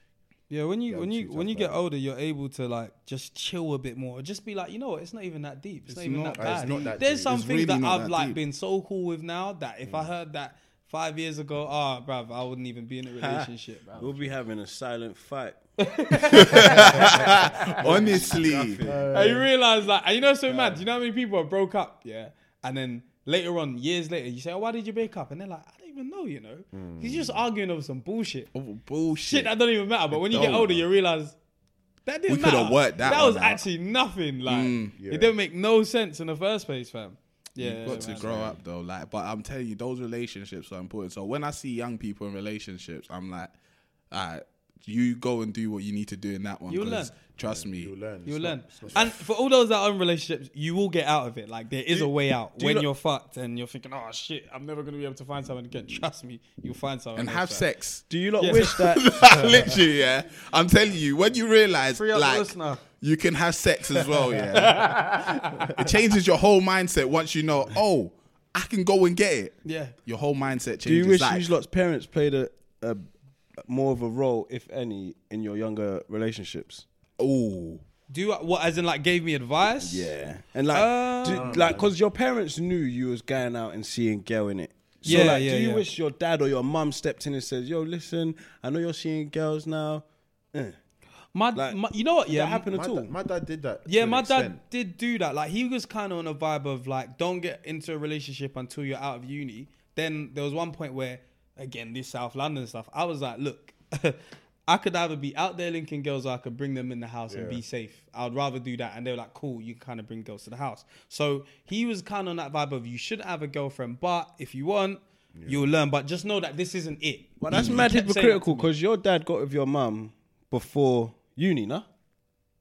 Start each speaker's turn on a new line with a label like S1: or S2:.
S1: Yeah, when you
S2: Yeah,
S1: when
S2: I'm
S1: you
S2: too
S1: when
S2: tough
S1: you get
S2: about it.
S1: older, you're able to like just chill a bit more. Just be like, you know what? It's not even that deep. It's, not even that
S3: not
S2: that
S1: bad.
S2: deep. It's not that
S1: There's
S2: deep.
S1: some
S3: It's
S1: things
S3: really
S1: that
S3: not
S1: I've
S3: that
S1: like
S3: deep.
S1: been so cool with now that if I heard that five years ago, ah, oh, bruv, I wouldn't even be in a relationship, bruv.
S4: we'll be having a silent fight.
S3: Honestly.
S1: And you realize like, and you know, so mad. You know how many people are broke up, yeah, and then later on, years later, you say, oh, why did you break up? And they're like, I don't even know, you know. He's just arguing over some bullshit. shit
S3: Oh, Bullshit.
S1: that don't even matter. But when you get
S3: don't.
S1: older, you realize that didn't
S3: We
S1: matter.
S3: coulda worked that
S1: That
S3: one
S1: was
S3: out. Mm.
S1: actually nothing. Like
S2: Yeah.
S1: it didn't make no sense in the first place, fam. Yeah,
S3: You've got to
S1: man.
S3: grow up though, like. But I'm telling you, those relationships are important. So when I see young people in relationships, I'm like, all right, you go and do what you need to do in that one.
S1: You'll
S3: 'cause
S1: learn.
S3: Trust me.
S2: you learn.
S1: You'll
S2: It's
S1: learn.
S2: not-
S1: And for all those that are in relationships, you will get out of it. Like there is a way out when
S4: lo-
S1: you are fucked and you're thinking, oh shit, I'm never gonna be able to find someone again. Trust me, you'll find someone
S3: and
S1: else,
S3: have
S1: fam.
S3: sex.
S4: Do you not
S1: Yeah.
S4: wish that?
S3: Literally, yeah. I'm telling you, when you realize,
S1: Free up the
S3: like,
S1: listener.
S3: you can have sex as well, yeah. it changes your whole mindset once you know, oh, I can go and get it.
S1: Yeah.
S3: Your whole mindset changes.
S4: Do you wish
S3: like,
S4: these lot's parents played a, a more of a role, if any, in your younger relationships?
S3: oh,
S1: Do you, what? As in, like, gave me advice.
S4: Yeah, and like,
S1: Um,
S4: do, like, cause your parents knew you was going out and seeing girl in it. So
S1: Yeah,
S4: like,
S1: yeah,
S4: do you
S1: yeah.
S4: wish your dad or your mum stepped in and says, "Yo, listen, I know you're seeing girls now. Eh,
S1: My, my you know what? Yeah,
S4: that happen
S2: my
S4: at all.
S2: dad- my dad did that. to
S1: Yeah,
S2: an
S1: my
S2: extent.
S1: dad did do that. Like he was kind of on a vibe of like, don't get into a relationship until you're out of uni. Then there was one point where, again, this South London stuff. I was like, look, I could either be out there linking girls, or I could bring them in the house and be safe. I'd rather do that. And they were like, cool, you kind of bring girls to the house. So he was kind of on that vibe of you should have a girlfriend, but if you want, you'll learn. But just know that this isn't it.
S4: But that's
S1: He
S4: mad
S1: Mm. kept saying that to
S4: hypocritical
S1: me.
S4: because your dad got with your mum before uni, nah?